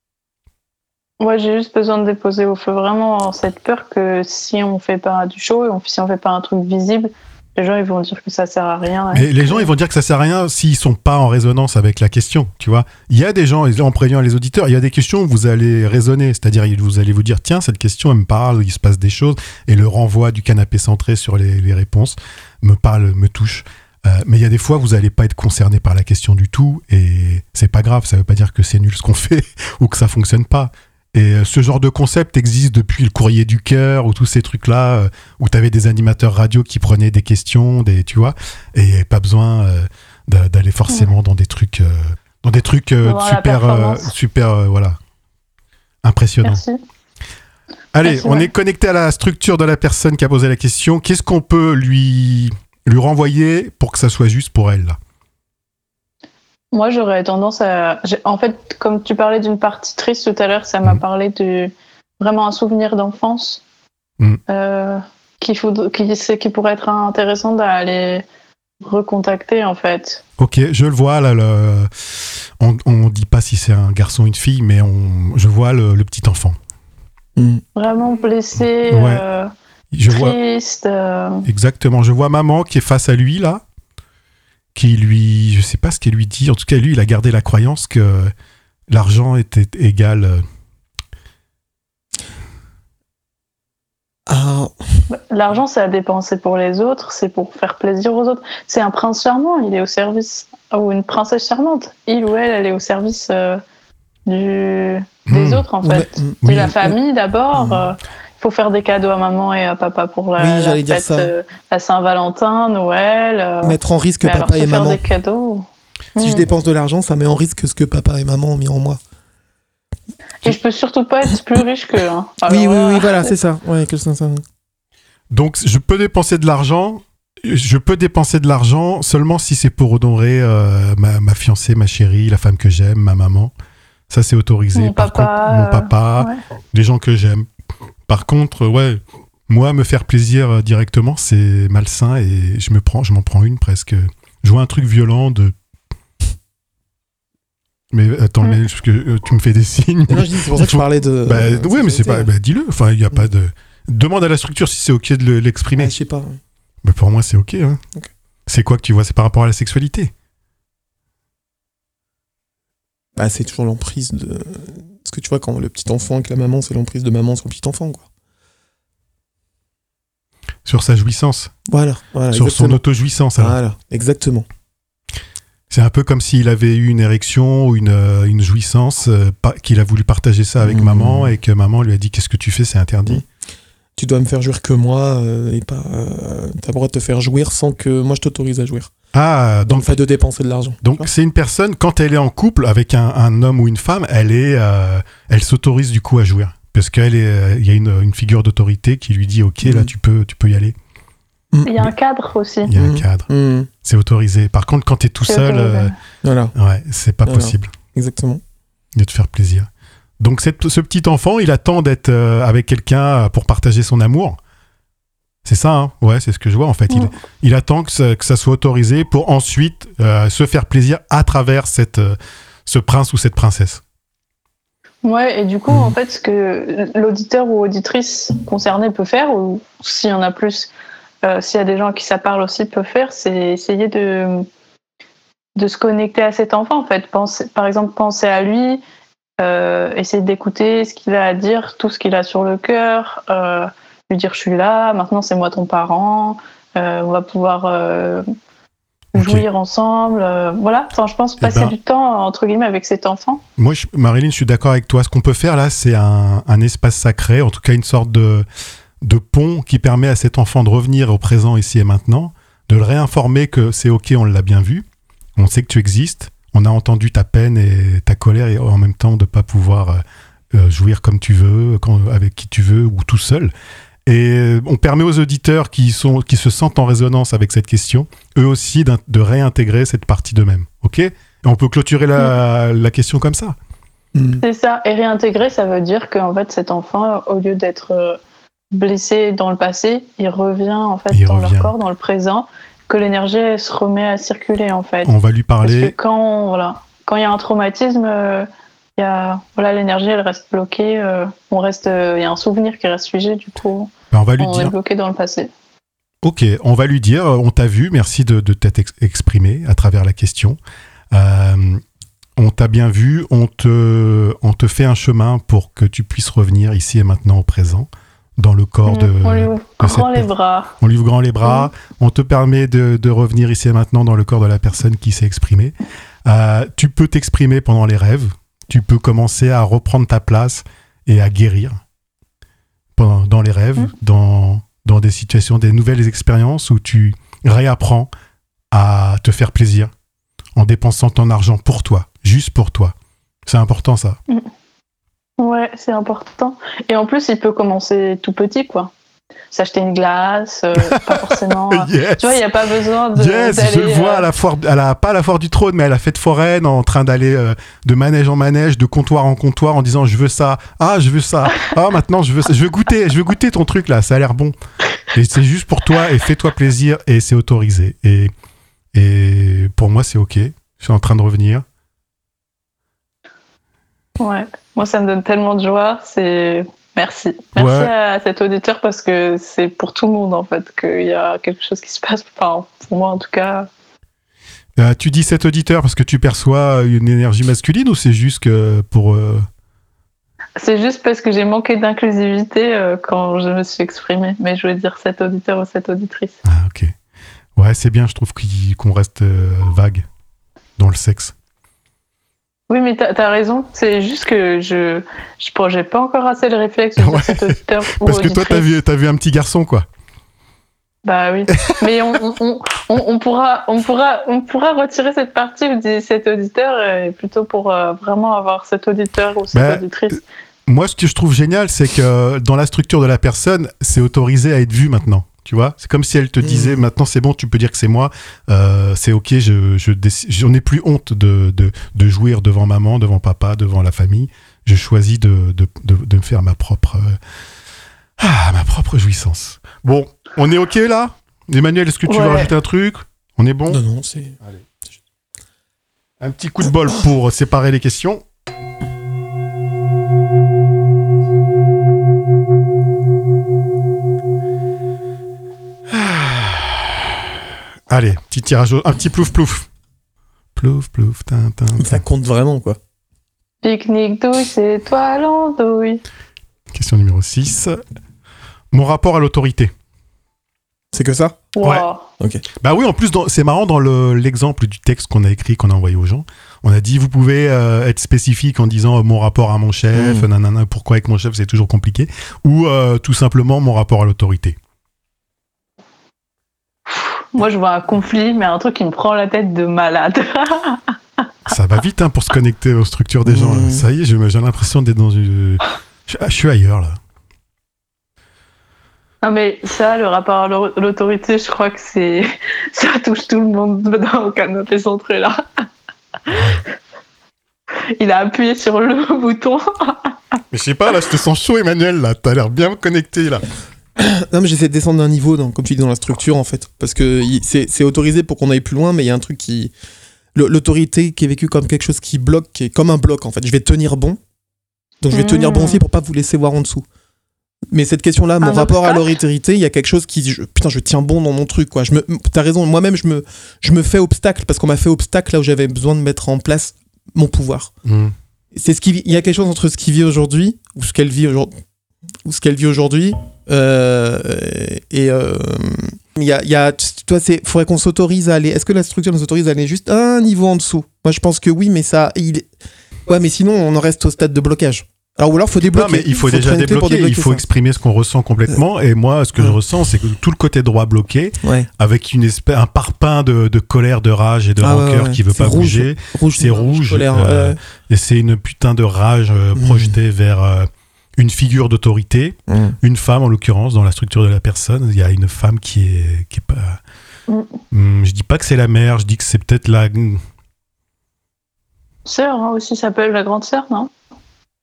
Moi, j'ai juste besoin de déposer au feu vraiment cette peur que si on fait pas du show si on fait pas un truc visible, les gens ils vont dire que ça sert à rien. Mais les gens, ils vont dire que ça sert à rien s'ils sont pas en résonance avec la question, tu vois. Il y a des gens, et là, on prévient les auditeurs, il y a des questions où vous allez raisonner, c'est-à-dire vous allez vous dire, tiens, cette question, elle me parle, il se passe des choses, et le renvoi du canapé centré sur les, les réponses me parle, me touche. Euh, mais il y a des fois, vous n'allez pas être concerné par la question du tout, et c'est pas grave, ça veut pas dire que c'est nul ce qu'on fait, ou que ça fonctionne pas. Et euh, ce genre de concept existe depuis le courrier du cœur ou tous ces trucs-là euh, où tu avais des animateurs radio qui prenaient des questions, des, tu vois, et pas besoin euh, d'a- d'aller forcément dans des trucs, dans des trucs super, super, voilà, impressionnants. Merci. Allez, Merci, on ouais. est connecté à la structure de la personne qui a posé la question. Qu'est-ce qu'on peut lui lui renvoyer pour que ça soit juste pour elle là? Moi, j'aurais tendance à. En fait, comme tu parlais d'une partie triste tout à l'heure, ça m'a Mhm. parlé de vraiment un souvenir d'enfance Mhm. euh, qui, pourrait être intéressant d'aller recontacter en fait. Ok, je le vois là. Le... On, on dit pas si c'est un garçon ou une fille, mais on, je vois le, le petit enfant. Mm. Vraiment blessé, Ouais. euh, Je vois triste. euh, exactement. Je vois maman qui est face à lui là, qui lui, je sais pas ce qu'elle lui dit. En tout cas, lui, il a gardé la croyance que l'argent était égal. euh, Ah, L'argent, c'est à dépenser pour les autres, c'est pour faire plaisir aux autres. C'est un prince charmant, il est au service. Ou une princesse charmante. Il ou elle, elle est au service euh, du... des Hmm. autres, en fait. mm. C'est Oui. la famille d'abord. Mm. Euh, Il faut faire des cadeaux à maman et à papa pour la, Oui, la j'allais dire fête, ça. euh, la Saint-Valentin, Noël. euh, mettre en risque mais papa et faire maman. des cadeaux. Si je Mm. dépense de l'argent, ça met en risque ce que papa et maman ont mis en moi. Et je peux surtout pas être plus riche qu'eux. hein. Alors oui, oui, oui, voilà, c'est ça. Ouais, que ça, ça- Donc, je peux dépenser de l'argent. Je peux dépenser de l'argent seulement si c'est pour honorer euh, ma, ma fiancée, ma chérie, la femme que j'aime, ma maman. Ça, c'est autorisé. Mon Par papa, contre, mon euh, papa, ouais. les gens que j'aime. Par contre, ouais, moi, me faire plaisir euh, directement, c'est malsain et je me prends, je m'en prends une presque. Je vois un truc violent de. Mais attends, Mm. mais parce que euh, tu me fais des signes. Non, je dis, c'est pour ça que je parlais de. Bah, euh, oui, mais c'est pas. Bah, dis-le. Enfin, il n'y a pas de. Demande à la structure si c'est ok de le- l'exprimer. Ah, je sais pas. Mais pour moi, c'est ok. hein. Ok. C'est quoi que tu vois C'est par rapport à la sexualité Bah, c'est toujours l'emprise de. Parce que tu vois, quand le petit enfant avec la maman, c'est l'emprise de maman sur le petit enfant, quoi. Sur sa jouissance, Voilà, voilà. sur son auto-jouissance. alors. Voilà, exactement. C'est un peu comme s'il avait eu une érection ou une, euh, une jouissance, euh, pas- qu'il a voulu partager ça avec Mmh. maman et que maman lui a dit Qu'est-ce que tu fais C'est interdit. Tu dois me faire jouir que moi euh, et pas. euh, T'as le droit de te faire jouir sans que moi je t'autorise à jouir. Ah, dans donc le fait de dépenser de l'argent. Donc c'est une personne quand elle est en couple avec un, un homme ou une femme, elle est, euh, elle s'autorise du coup à jouir parce qu'elle est, euh, il y a une, une figure d'autorité qui lui dit ok là Mhm. tu peux, tu peux y aller. Il y a un cadre aussi. Il y a un Mhm. cadre, c'est autorisé. Par contre quand tu es tout C'est seul, euh, Voilà, ouais, c'est pas Voilà. possible exactement. de te faire plaisir. Donc cette- ce petit enfant, il attend d'être euh, avec quelqu'un pour partager son amour. C'est ça, hein ouais, c'est ce que je vois en fait. Il, Mm. il attend que ça, que ça soit autorisé pour ensuite euh, se faire plaisir à travers cette, euh, ce prince ou cette princesse. Ouais, et du coup, Mhm. en fait, ce que l'auditeur ou auditrice concernée peut faire, ou s'il y en a plus, euh, s'il y a des gens à qui ça parle aussi, peut faire, c'est essayer de, de se connecter à cet enfant, en fait. Par exemple, penser à lui, essayer d'écouter ce qu'il a à dire, tout ce qu'il a sur le cœur, lui dire je suis là, maintenant c'est moi ton parent, euh, on va pouvoir euh, jouir ensemble, euh, voilà. Enfin, je pense Eh passer ben- du temps entre guillemets avec cet enfant. Moi, je- Marilyn, je suis d'accord avec toi. Ce qu'on peut faire là, c'est un, un espace sacré, en tout cas une sorte de, de pont qui permet à cet enfant de revenir au présent ici et maintenant, de le réinformer que c'est ok, on l'a bien vu, on sait que tu existes, on a entendu ta peine et ta colère et en même temps de pas pouvoir jouir comme tu veux, quand- avec qui tu veux ou tout seul. Et euh, on permet aux auditeurs qui, sont, qui se sentent en résonance avec cette question, eux aussi de réintégrer cette partie d'eux-mêmes. Ok? Et on peut clôturer la, la question comme ça. Mhm. C'est ça. Et réintégrer, ça veut dire qu'en fait, cet enfant, au lieu d'être euh, blessé dans le passé, il revient en fait Il dans revient. leur corps, dans le présent, que l'énergie se remet à circuler en fait. On va lui Parce que parler. quand voilà, quand il y a un traumatisme, euh, il y a voilà l'énergie, elle reste bloquée. euh, on reste, euh, il y a un souvenir qui reste figé. Du coup, Ben, on va lui on est dire. bloqué dans le passé. Ok, on va lui dire. On t'a vu. Merci de, de t'être ex- exprimé à travers la question. Euh, on t'a bien vu. On te, on te fait un chemin pour que tu puisses revenir ici et maintenant au présent, dans le corps de. on lui ouvre grand les bras. On lui ouvre grand les bras. On te permet de, de revenir ici et maintenant dans le corps de la personne qui s'est exprimée. Euh, tu peux t'exprimer pendant les rêves. Tu peux commencer à reprendre ta place et à guérir dans les rêves, Mm. dans, dans des situations, des nouvelles expériences où tu réapprends à te faire plaisir en dépensant ton argent pour toi, juste pour toi. C'est important ça. Ouais, c'est important. Et en plus, il peut commencer tout petit, quoi. S'acheter une glace, euh, pas forcément. euh, Yes. Tu vois, il n'y a pas besoin de. Yes, je le vois euh, à la foire, à la, pas à la foire du trône, mais à la fête foraine, en train d'aller euh, de manège en manège, de comptoir en comptoir, en disant je veux ça, ah je veux ça, ah maintenant je veux ça, je veux goûter, je veux goûter ton truc là, ça a l'air bon. Et c'est juste pour toi et fais-toi plaisir et c'est autorisé. Et, et pour moi c'est ok, je suis en train de revenir. Ouais, moi ça me donne tellement de joie. C'est merci, merci Ouais. à cet auditeur parce que c'est pour tout le monde en fait qu'il y a quelque chose qui se passe. Enfin, pour moi en tout cas. Euh, tu dis cet auditeur parce que tu perçois une énergie masculine ou c'est juste que pour euh, C'est juste parce que j'ai manqué d'inclusivité euh, quand je me suis exprimée. Mais je voulais dire cet auditeur ou cette auditrice. ah ok ouais c'est bien je trouve qu'on reste vague dans le sexe. Oui, mais t'as as raison. C'est juste que je je j'ai pas encore assez le réflexe de Ouais. cet auditeur ou Parce que toi t'as vu t'as vu un petit garçon quoi. Bah oui, mais on, on, on, on- pourra, on, pourra, on pourra retirer cette partie où dit cet auditeur, euh, plutôt pour euh, vraiment avoir cet auditeur ou cette Bah, auditrice. Moi, ce que je trouve génial, c'est que dans la structure de la personne, c'est autorisé à être vu maintenant. Tu vois, c'est comme si elle te Mhm. disait maintenant c'est bon, tu peux dire que c'est moi, euh, c'est ok, je, je j'en ai plus honte de, de, de jouir devant maman, devant papa, devant la famille. Je choisis de, de, de, de me faire ma propre, euh, ah, ma propre jouissance. Bon, on est ok là? Emmanuel, est-ce que tu veux rajouter un truc? On est bon? Non, non, c'est. Un petit coup de bol pour séparer les questions. Allez, petit tirage, au- un petit plouf plouf. Plouf plouf, tin, tin, tin. Ça compte vraiment, quoi. Pique-nique douille, c'est toi l'andouille. Question numéro 6. Mon rapport à l'autorité. C'est que ça? Wow. Bah oui, en plus, dans- c'est marrant dans le- l'exemple du texte qu'on a écrit, qu'on a envoyé aux gens. On a dit, vous pouvez euh, être spécifique en disant euh, mon rapport à mon chef, Mm. nanana, pourquoi avec mon chef c'est toujours compliqué, ou euh, tout simplement mon rapport à l'autorité. Moi, je vois un conflit, mais un truc qui me prend la tête de malade. Ça va vite hein, pour se connecter aux structures des gens. là. Mmh. Ça y est, j'ai l'impression d'être dans une. Je, ah, je suis ailleurs là. non, mais ça, le rapport à l'au- l'autorité, je crois que c'est. Ça touche tout le monde dans le canapé centré là. Il a appuyé sur le bouton. Mais je sais pas, là, je te sens chaud, Emmanuel. Là, t'as l'air bien connecté là. Non, mais j'essaie de descendre d'un niveau, dans, comme tu dis, dans la structure, en fait. Parce que c'est c'est autorisé pour qu'on aille plus loin, mais il y a un truc qui. L'autorité qui est vécue comme quelque chose qui bloque, qui est comme un bloc, en fait. Je vais tenir bon. Donc je vais Mmh. tenir bon aussi pour pas vous laisser voir en dessous. Mais cette question-là, mon Un rapport à l'autorité, il y a quelque chose qui. je- putain, je tiens bon dans mon truc, quoi. Je me, t'as raison, moi-même, je me, je me fais obstacle parce qu'on m'a fait obstacle là où j'avais besoin de mettre en place mon pouvoir. Mmh. c'est ce qui il y a quelque chose entre ce qu'il vit aujourd'hui ou ce qu'elle vit aujourd'hui ou ce qu'elle vit aujourd'hui et euh, il y a, il y a toi c'est faudrait qu'on s'autorise à aller est-ce que la structure nous autorise à aller juste un niveau en dessous? Moi je pense que oui mais ça il ouais mais sinon on en reste au stade de blocage alors ou alors faut Non, débloquer mais il faut, déjà débloquer, il faut ça. exprimer ce qu'on ressent complètement. Et moi, ce que je ressens, c'est que tout le côté droit bloqué, ouais avec une espèce, un parpaing de, de colère, de rage et de Ah rancœur ouais. qui veut pas rouge. bouger. c'est rouge, colère, euh, Et c'est une putain de rage euh, projetée vers euh, une figure d'autorité. Mm. une femme en l'occurrence, dans la structure de la personne. Il y a une femme qui est, qui est pas. Mm. Hmm, je dis pas que c'est la mère, je dis que c'est peut-être la. Sœur, hein, aussi, ça s'appelle la grande sœur, non?